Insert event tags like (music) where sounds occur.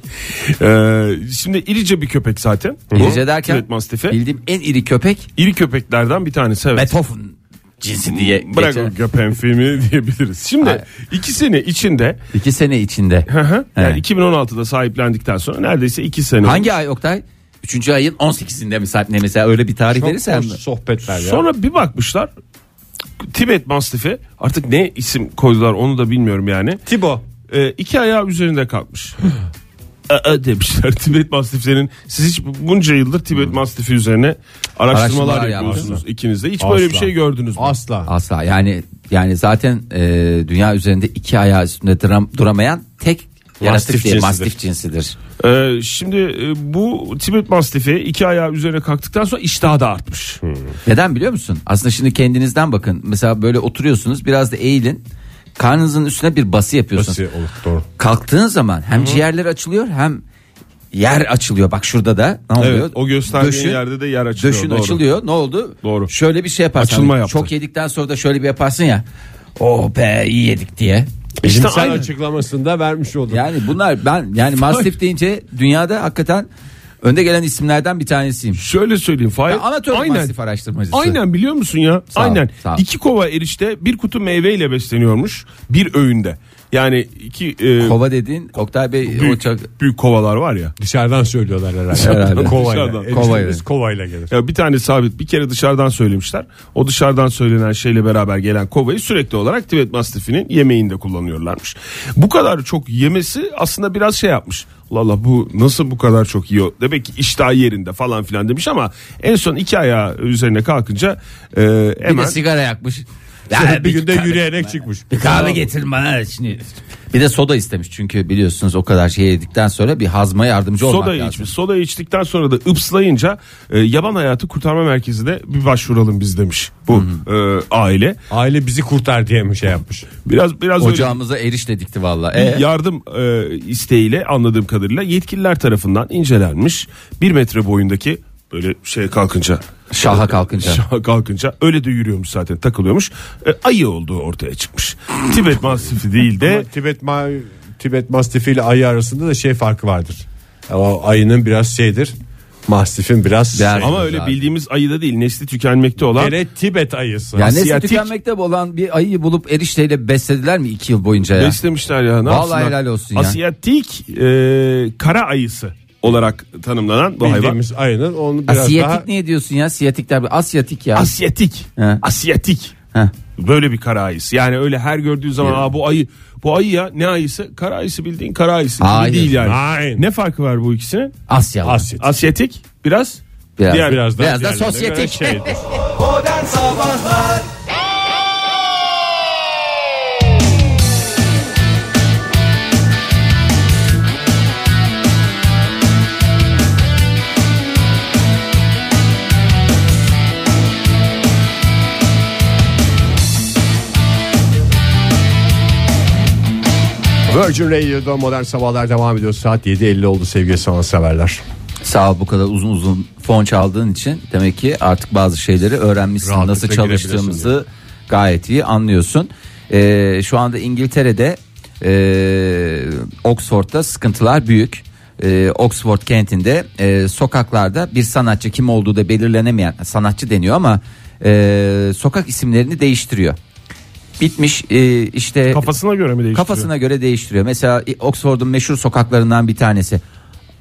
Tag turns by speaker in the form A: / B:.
A: E, şimdi irice bir köpek zaten.
B: İrice derken
A: Tibet Mastiff'i.
B: bildiğim en iri köpek
A: İri köpeklerden bir tanesi evet.
B: Beethoven cinsi diye
A: Bırak
B: geçer.
A: o köpeğin filmi (laughs) diyebiliriz. Şimdi
B: Hayır.
A: iki sene içinde
B: İki sene içinde.
A: hı hı, yani
B: Evet.
A: 2016'da sahiplendikten sonra neredeyse iki sene.
B: Hangi ay Oktay? Üçüncü ayın 18'inde mi mesela öyle bir tarih
C: Çok
B: verirsen
C: hoş
B: mi?
C: sohbetler ya.
A: Sonra bir bakmışlar Tibet Mastiff'i artık ne isim koydular onu da bilmiyorum yani.
C: Tibo.
A: Ee, iki ayağı üzerinde kalkmış. Aa, demişler Tibet Mastiff'lerin siz hiç bunca yıldır Tibet Mastiff'i üzerine araştırmalar,
B: Araştırmalar
A: yapıyorsunuz
B: yapıyorsunuz.
A: ikiniz de. Hiç böyle bir
C: Asla.
A: şey gördünüz mü?
C: Asla.
B: Asla yani yani zaten e, dünya üzerinde iki ayağı üstünde duram- duramayan tek yaratık
A: Mastif
B: diye
A: cinsidir.
B: mastif cinsidir.
A: Ee, şimdi e, bu Tibet Mastiff'i iki ayağı üzerine kalktıktan sonra iştahı da artmış.
B: Neden biliyor musun? Aslında şimdi kendinizden bakın. Mesela böyle oturuyorsunuz biraz da eğilin. Karnınızın üstüne bir bası yapıyorsunuz.
C: Nasıl olur doğru.
B: Kalktığın zaman hem ciğerler açılıyor hem yer açılıyor. Bak şurada da ne oluyor?
A: Evet o gösterdiğin
B: Döşün-
A: yerde de yer açılıyor.
B: Döşün
A: doğru.
B: açılıyor. Ne oldu?
A: Doğru.
B: Şöyle bir şey yaparsın.
A: Açılma yaptı.
B: Çok yedikten sonra da şöyle bir yaparsın ya. Oh be iyi yedik diye.
A: İşte
C: Bilimsel
A: aynen.
C: açıklamasını da vermiş olduk.
B: Yani bunlar ben yani mastif deyince dünyada hakikaten önde gelen isimlerden bir tanesiyim.
A: Şöyle söyleyeyim Fahir.
B: Amatör
A: aynen.
B: mastif araştırmacısı.
A: Aynen biliyor musun ya?
B: Sağ ol,
A: aynen.
B: sağ ol.
A: İki kova erişte bir kutu meyveyle besleniyormuş bir öğünde. Yani iki e,
B: Kova dediğin Oktay Bey
A: büyük,
B: çok
A: büyük kovalar var ya.
C: Dışarıdan söylüyorlar herhalde.
B: Herhalde.
C: kovayla.
A: Dışarıdan.
B: Kovayla.
C: kovayla gelir.
A: Ya bir tane sabit bir kere dışarıdan söylemişler. O dışarıdan söylenen şeyle beraber gelen kovayı sürekli olarak Tibet Mastiff'inin yemeğinde kullanıyorlarmış. Bu kadar çok yemesi aslında biraz şey yapmış. Allah Allah bu nasıl bu kadar çok yiyor? Demek ki iştah yerinde falan filan demiş ama en son iki ayağı üzerine kalkınca e,
B: bir
A: hemen
B: de sigara yakmış.
C: Sonra bir günde
B: kahve-
C: yürüyerek çıkmış.
B: Bir kahve getirin bana şimdi. Bir de soda istemiş çünkü biliyorsunuz o kadar şey yedikten sonra bir hazma yardımcı olmak
A: Sodayı
B: lazım.
A: içmiş. Sodayı içtikten sonra da ıpslayınca e, yaban hayatı kurtarma merkezine bir başvuralım biz demiş bu e, aile.
C: Aile bizi kurtar diye mi şey yapmış?
A: Biraz biraz öyle
B: Ocağımıza eriş de dikti valla. E,
A: yardım e, isteğiyle anladığım kadarıyla yetkililer tarafından incelenmiş. Bir metre boyundaki böyle şey kalkınca
B: Şaha kalkınca.
A: şaha kalkınca öyle de yürüyormuş zaten takılıyormuş. E, ayı olduğu ortaya çıkmış. (laughs) Tibet Mastiff'i değil de
C: Ama Tibet ma Tibet Mastifi ile ayı arasında da şey farkı vardır. O ayının biraz şeydir. Mastifin biraz
B: Değer-
A: ama öyle
B: Abi.
A: bildiğimiz ayı da değil nesli tükenmekte olan
C: Gene Tibet ayısı.
B: yani nesli
A: Asiyatik-
B: tükenmekte olan bir ayıyı bulup erişteyle beslediler mi iki yıl boyunca ya?
A: Beslemişler ya. Ne
B: Vallahi helal olsun ya.
A: Asiyatik e, kara ayısı olarak tanımlanan bu hayvan.
C: Bildiğimiz ayının onu biraz
B: Asiyatik
C: daha
B: niye diyorsun ya? Siyatikler bir Asyatik ya.
A: Asyatik.
B: He.
A: Asyatik.
B: Heh.
A: Böyle bir kara ayısı. Yani öyle her gördüğü zaman Aa, bu ayı bu ayı ya ne ayısı? Kara ayısı bildiğin kara ayısı
B: Hayır.
A: değil yani.
C: Hayır.
A: Ne farkı var bu ikisinin?
B: Asyalı.
C: Asyatik.
A: Asyatik biraz
B: Biraz,
A: Diğer-
C: Biraz, daha
B: Biraz da
C: diğerlerine
B: sosyetik.
C: şeydir.
D: Modern Sabahlar (laughs)
C: Virgin Radio'da modern sabahlar devam ediyor. Saat 7.50 oldu sevgili sanatseverler.
B: Sağ ol bu kadar uzun uzun fon çaldığın için demek ki artık bazı şeyleri öğrenmişsin.
C: Rahatlıkla
B: Nasıl çalıştığımızı gayet iyi anlıyorsun. Ee, şu anda İngiltere'de e, Oxford'da sıkıntılar büyük. Ee, Oxford kentinde e, sokaklarda bir sanatçı kim olduğu da belirlenemeyen sanatçı deniyor ama e, sokak isimlerini değiştiriyor. Bitmiş e, işte
A: kafasına göre mi değiştiriyor?
B: kafasına göre değiştiriyor. Mesela Oxford'un meşhur sokaklarından bir tanesi.